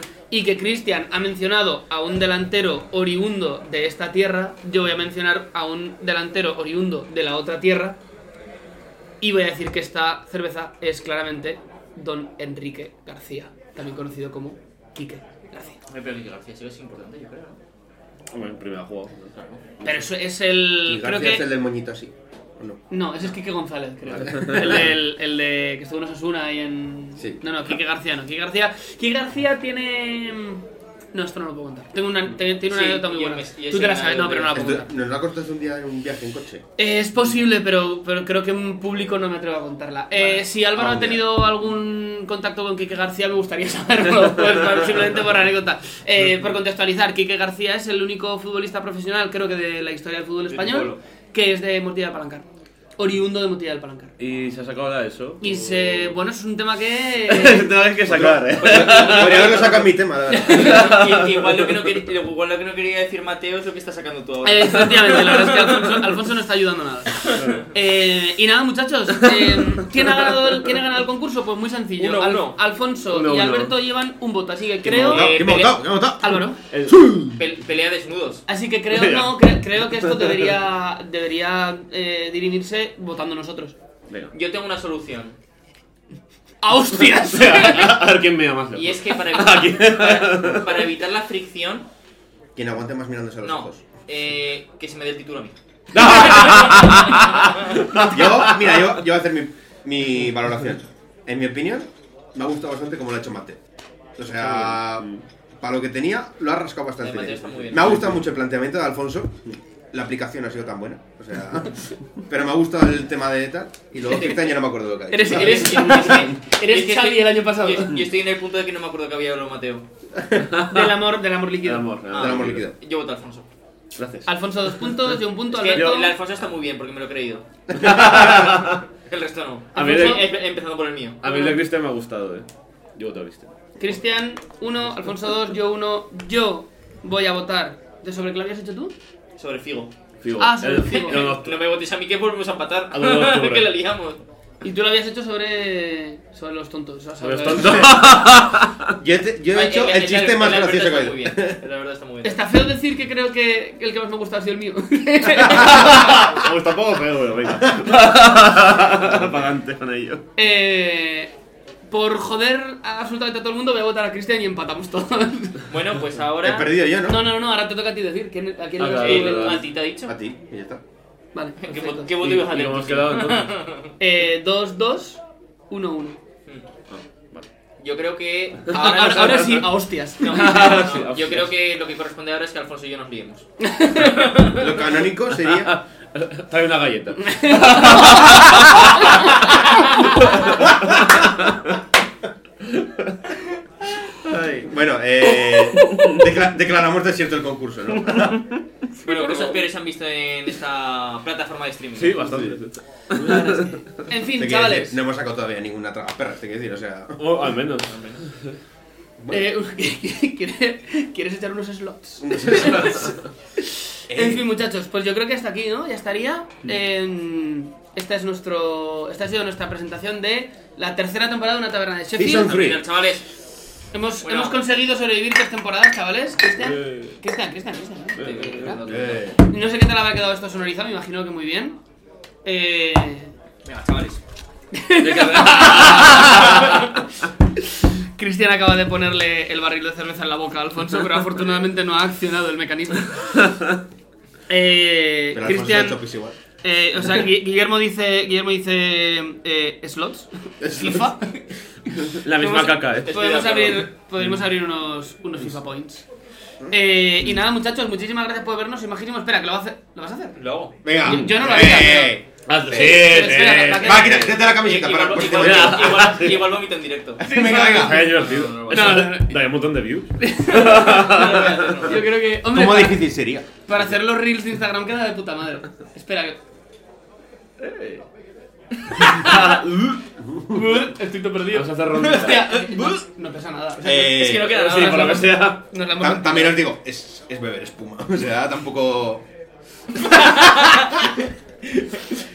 y que Cristian ha mencionado a un delantero oriundo de esta tierra, yo voy a mencionar a un delantero oriundo de la otra tierra y voy a decir que esta cerveza es claramente Don Enrique García, también conocido como Quique García. Hombre, pero Enrique García sí que es importante, yo creo. ¿no? Hombre, en primera jugada. Pero eso es el... Y creo García que es el del moñito así. ¿O no? No, ese es Quique González, creo. El, del- el de que estuvo en Osasuna ahí en. Sí. No, no, Quique García, no. Quique García. Quique García tiene. No, esto no lo puedo contar. Tengo una, te- tiene una Sí, anécdota muy yo buena. me- yo Tú sé te la una sabes, no, de- pero no la puedo Esto- contar. ¿Nos la contaste un día en un viaje en coche? Eh, Es posible, pero, pero creo que en público no me atrevo a contarla. Eh, si Álvaro Ah, ha bien. tenido algún contacto con Quique García, me gustaría saberlo, pues, para- simplemente por anécdota. Eh, por contextualizar, Quique García es el único futbolista profesional, creo que de la historia del fútbol Del español, pueblo. que es de Murcia del Palancar. Oriundo de Murcia del Palancar. ¿Y se ha sacado la de eso? Y se, bueno, es un tema que... Tienes que sacar, eh. Podría haberlo sacado en mi tema, la verdad. Y- y igual, lo que no quer- igual lo que no quería decir Mateo es lo que está sacando tú ahora. Eh, Efectivamente, la verdad es que Alfonso, Alfonso no está ayudando nada. Eh, y nada, muchachos, eh, ¿quién, ha ganado el, quién ha ganado el concurso? Pues muy sencillo. Uno, Al- uno. Alfonso Uno, y uno. Alberto llevan un voto, así que creo. Eh, ¿Qué hemos pelea- votado? ¿Qué hemos votado? Álvaro. El- Pel- pelea desnudos. Así que creo, no, cre- creo que esto debería, debería eh, dirimirse votando nosotros. Venga. Yo tengo una solución. ¡A hostias! A ver quién me llama más. Y es que para evitar, para, para evitar la fricción, Quien aguante más mirándose a los no, ojos. eh, que se me dé el título a mí. Yo, mira, yo, yo voy a hacer mi, mi valoración. En mi opinión, me ha gustado bastante como lo ha hecho Mate. O sea, Mm. para lo que tenía, lo ha rascado bastante Mateo bien. está muy bien. Me ha gustado mucho el planteamiento de Alfonso. La aplicación ha sido tan buena. O sea, pero me ha gustado el tema de tal. Y luego Cristian ya no me acuerdo lo que ha dicho. Eres- eres- Es que- Eres es que Xavi estoy- el año pasado. Yo, yo estoy en el punto de que no me acuerdo que había hablado Mateo. Del amor, del amor líquido. amor, el Del amor líquido. Yo voto a Alfonso. Gracias. Alfonso dos puntos, yo un punto, Es que Alberto. el Alfonso está muy bien porque me lo he creído. el resto no. A mí Alfonso- de- Empe- Empezando por el mío. A mí el de Cristian me ha gustado, eh. Yo voto a Cristian. Cristian 1, Alfonso 2, yo 1, yo voy a votar. ¿De sobre qué lo habías hecho tú? Sobre Figo. Figo. Ah, sí, El- Figo. no, no, No me votéis a mí que volvemos a empatar. A lo de octubre. que la liamos. Y tú lo habías hecho sobre. sobre los tontos. o sea, ¿Sabes sobre- tonto? Yo, he te- yo he hecho el chiste más Alberto gracioso está que ha muy ido. bien. La verdad está muy bien. Está feo decir que creo que el que más me gusta ha sido el mío. Pues tampoco feo, pero venga. Para adelante con ello. Eh, por joder a absolutamente a todo el mundo, voy a votar a Cristian y empatamos todos. Bueno, pues He ahora. perdido yo, ¿no? No, no, no, ahora te toca a ti decir. ¿quién- ¿A quién Ah, le vas a claro, Eh, claro. votar? ¿A ti te ha dicho? A ti, y ya está. Vale, ¿Qué, vo- perfecto. qué ¿Y, voto y ibas a cómo tener? hemos quedado entonces? Eh, 2, 2, 1, 1. Ah, vale. Yo creo que. Ahora, nos- ahora sí, a hostias. No, no, no. hostias. Yo creo que lo que corresponde ahora es que Alfonso y yo nos liemos. Lo canónico sería. Trae una galleta. Bueno, eh, decla- declaramos desierto el concurso, ¿no? Bueno, cosas peores se han visto en esta plataforma de streaming. Sí, bastante. En Te fin, quiero chavales. decir, no hemos sacado todavía ninguna traga perra, te quiero decir, o sea. O al menos. Eh, ¿quiere- ¿Quieres echar unos slots? en fin, muchachos, pues yo creo que hasta aquí, ¿no? Ya estaría. Eh, esta es nuestro. Esta ha sido nuestra presentación de la tercera temporada de una taberna de Season Sheffield. three. Pues Mira, chavales, Hemos, Bueno. hemos conseguido sobrevivir tres temporadas, chavales. Cristian, Eh. Cristian, Cristian, Cristian, ¿no? Eh. Eh, No sé qué tal habrá quedado esto sonorizado, me imagino que muy bien. Eh, venga, chavales. Cristian acaba de ponerle el barril de cerveza en la boca a Alfonso, pero afortunadamente no ha accionado el mecanismo. Eh, pero Alfonso Cristian, lo ha hecho pis igual. Eh, o sea, Gui- Guillermo dice, Guillermo dice eh, slots, FIFA. La misma Podemos- caca, eh. Podemos Estoy de abrir, acuerdo. podemos abrir unos, unos FIFA points. Eh, y nada, muchachos, muchísimas gracias por vernos. Imagínimo, espera, que lo, va a hacer- ¿lo vas a hacer. Lo hago. Venga. Yo- yo no lo haría, Eh, Hazlo. Ah, Pero Ah, Sí, Eh, espera, sí. la- Va, quita- quítate la camiseta igual, para. por si te igual- motiva. igual- igual vomito en directo. Venga, venga. Qué divertido. No, Eso no, no. Daría un montón de views. Yo creo que. Hombre, ¿Cómo para, difícil sería? para hacer los reels de Instagram queda de puta madre. Espera, que. Eh. Estoy todo perdido. Vamos a hacer rondas. Hostia, no, no pesa nada. O sea, Eh, es que no queda nada. Sí, por lo que sea. Nos la hemos- Tam- También os digo, es, es beber espuma. O sea, tampoco.